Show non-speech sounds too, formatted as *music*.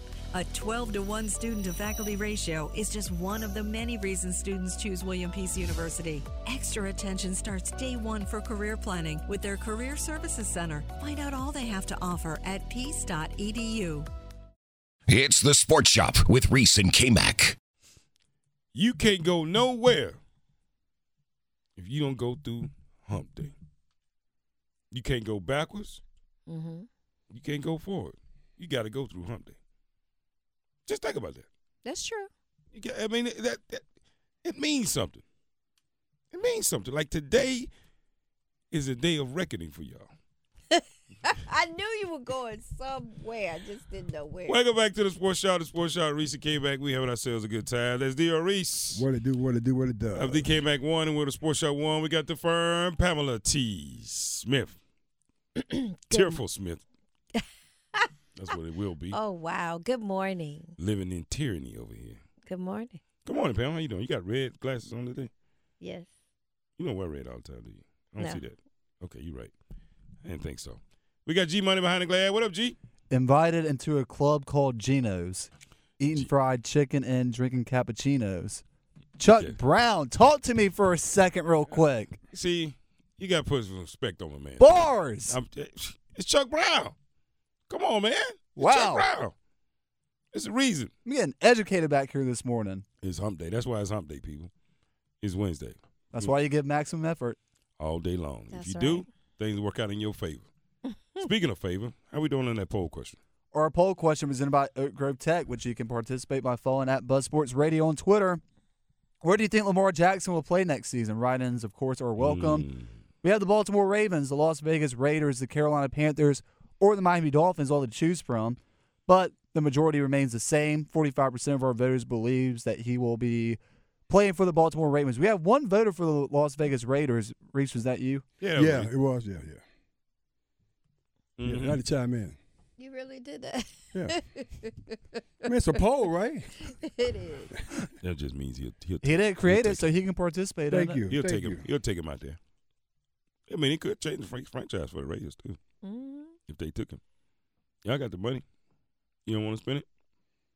A 12 to 1 student to faculty ratio is just one of the many reasons students choose William Peace University. Extra attention starts day one for career planning with their Career Services Center. Find out all they have to offer at E peace.edu. It's the Sports Shop with Reese and K Mac. You can't go nowhere if you don't go through hump day. You can't go backwards. Mm-hmm. You can't go forward. You got to go through hump day. Just think about that. That's true. *laughs* You get, I mean, that, that it means something. It means something. Like today is a day of reckoning for y'all. I knew you were going somewhere. I just didn't know where. Welcome back to the Sports Shot. The Sports Shot. Reese came back. We having ourselves a good time. That's DR Reese. What it do, what it do, what it does. Of the came back one, and we're the Sports Shot one. We got the firm Pamela T. Smith, *clears throat* tearful *laughs* Smith. That's what it will be. Oh wow. Good morning. Living in tyranny over here. Good morning. Good morning, Pam. How you doing? You got red glasses on today. Yes. You don't wear red all the time, do you? I don't No. see that. Okay, you're right. I didn't think so. We got G Money behind the glass. What up, G? Invited into a club called Gino's, eating fried chicken and drinking cappuccinos. Chuck Okay. Brown, talk to me for a second, real quick. See, you got to put some respect on my man. Bars. I'm- it's Chuck Brown. Come on, man. It's Wow. Chuck Brown. It's the reason. I'm getting educated back here this morning. It's hump day. That's why it's hump day, people. It's Wednesday. That's why you give maximum effort. All day long. That's if you right. do, things work out in your *laughs* favor. Speaking of favor, how we doing on that poll question? Our poll question presented by Oak Grove Tech, which you can participate by following at Buzz Sports Radio on Twitter. Where do you think Lamar Jackson will play next season? Write ins, of course, are welcome. Mm. We have the Baltimore Ravens, the Las Vegas Raiders, the Carolina Panthers, or the Miami Dolphins all to choose from. But the majority remains the same. 45% of our voters believes that he will be playing for the Baltimore Ravens. We have one voter for the Las Vegas Raiders. Reese, was that you? Yeah. Yeah, okay. it was. Yeah, yeah. Yeah, Mhm. I had to chime in. You really did that. *laughs* Yeah. I mean, it's a poll, right? it is. That just means he'll he'll He didn't create he'll it, take so he can participate. in Thank it. you. He'll Thank take you. him. He'll take him out there. I mean, he could change the fran- franchise for the Raiders too Mm. if they took him. Y'all got the money. You don't want to spend it.